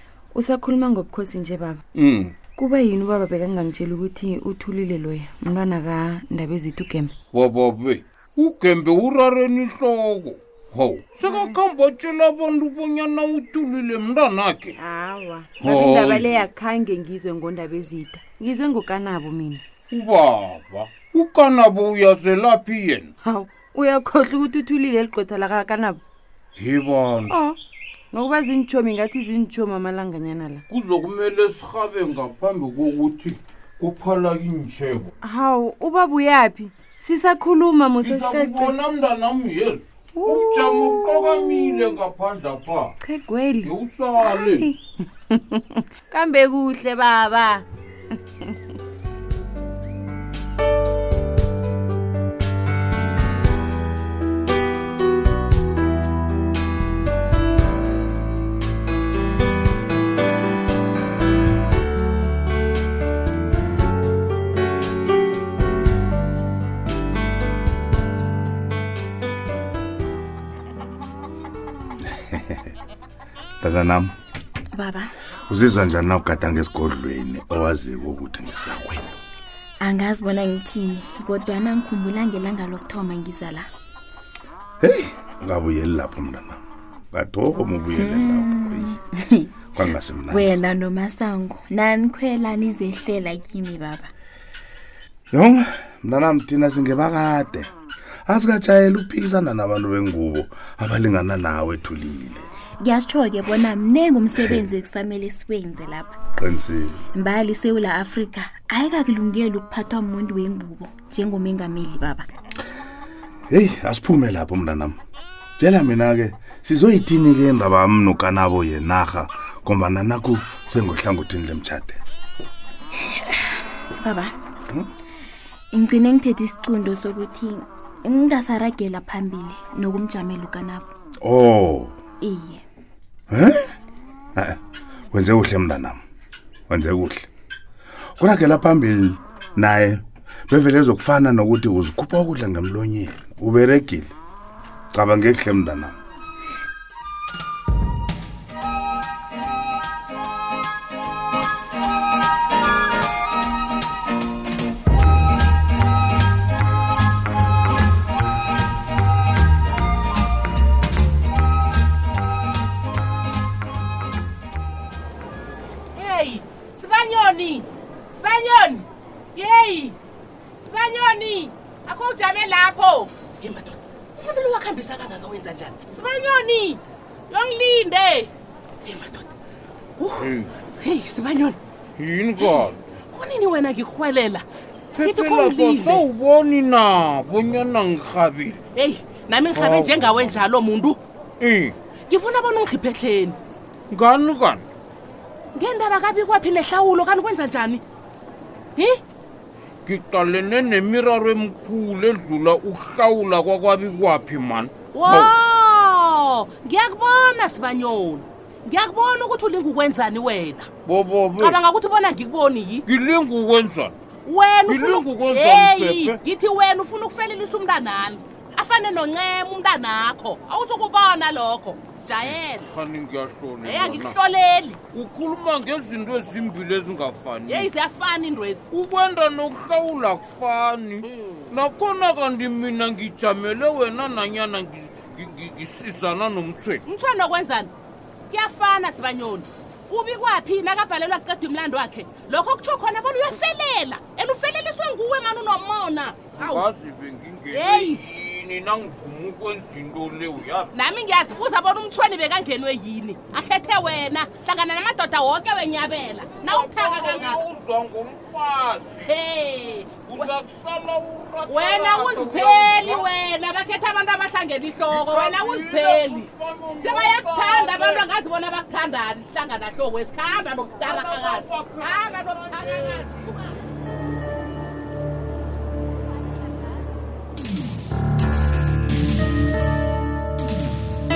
usakhuluma ngobukhosi nje baba Mm. kuba yini ubaba bekangangitshela ukuthi uthulile loya umntwana kandabezithu gembe bababe ugembe urareni ihloko hawu sekakhamba atshela abantu bonyana utulile mntanakhe hawa Baba, indaba Hayi. le yakhange ngizwe ngondabezitha ngizwe ngokanabo mina ubaba ukanabo uyazelaphi yena hawu uyakhohlwa ukuthi uthulile eligqotha lakakanabo yebani o nokuba zinitshomi ngathi zinitshomi amalanganyana la kuzokumele sihabe ngaphambi kokuthi kuphalake intshebo hawu ubaba uyaphi sisakhuluma ngizakubona mntanam yezu ubujamo buqokamile ngaphandla pha chegweli yewusale kambe kuhle baba ntazanam baba uzizwa njani na ugadange esigodlweni owaziko ukuthi ngisakwena angazi bona ngithini kodwana ngikhumbula ngelanga lokuthoma ngiza la heyi ungabuyeli lapho mntanam ngathoma ubuyele lapho eyi, kwangasemnandi wena nomasango nanikhwela nizehlela kimi baba yong mntanam thina singebakade asikatshayela ukuphikisana nabantu bengubo abalingana nawe ethulile ngiyasitsho-ke bona mningi umsebenzi ekusamele siwenze lapha qinisile mbali isewula afrika ayikakulungeli ukuphathwa muntu wengubo njengomengameli baba heyi asiphume lapho mntanam tshela mina-ke sizoyithini-ke indaba amnokanabo yenarha ngombana nakho sengohlangothini lemtshade baba Hmm? ngigcine ngithethe isicundo sokuthi ngingasaragela phambili nokumjamela ukanabo oh iye Ah, wenze kuhle mntanam wenze kuhle kuragela phambili naye bevele zokufana nokuthi uzikhupha ukudla ngemlonyeni uberegile cabange kuhle mntanam Hey, Sibanyoni! Sibanyoni! Hey! Sibanyoni! Akho ujame lapho. Hey madoda. Umuntu lo wakhambisa kangaka wenza njani? Sibanyoni! Yongilinde. Hey madoda. Hey, Hey Sibanyoni, yini kani kunini wena ngikuhwelela? Ngithi phephelapha kungilinde. sawuboni na bonyana ngirhabile Hey, nami ngihabe Hawu. njengawe njalo muntu. um Ngifuna bona ungiphehleni. ngani kani Ngendaba kabi kwapi nehlawulo kanti kwenza njani? Hi? ngicalene nemiraro emkhulu edlula ukuhlawula kwakwabi kwaphi mani Hawu, wo ngiyakubona sibanyoni ngiyakubona ukuthi ulinga ukwenzani wena bobobe cabanga ukuthi ubona ngikuboni yi ngilinga ukwenzani wena Ngilinga ufuna- ukwenzani, Hey, Pepe? ngithi wena ufuna ukufelelisa umntanami afane noncema umntanakho awuzukubona lokho jayela khani hey ngiyahlole mana angikuhloleli ukhuluma ngezinto ezimbili ezingafaniyo yeyi ziyafana indwezi ukwenda nokuhlawula kufani Hmm. nakhona kanti mina ngijamele wena nanyana ngi- ngi- ngi- ngisizana nomthweni umthwana kwenzani kuyafana sibanyoni ubi kwaphi nakabhalelwa kuceda umlando wakhe lokho kutsho khona bona uyafelela and ufeleliswe nguwe mani unomona hawu ngazi Hey. bengingeneyini nina ngivuma ukwenza into le uyazi nami ngiyazibuza bona umthweni bekangenwe yini akhethe wena hlangana namadoda woke wenyabela nawuthaka kangaka uzwa ngomfazi he uzakusala urata- wena uzipheli wena bakhetha abantu abahlangela ihloko wena uzipheli sebayakuthanda abantu angazi bona bakuthandani sihlangana hloko esikhamba nokutarahakazi hamba nokuthakakazi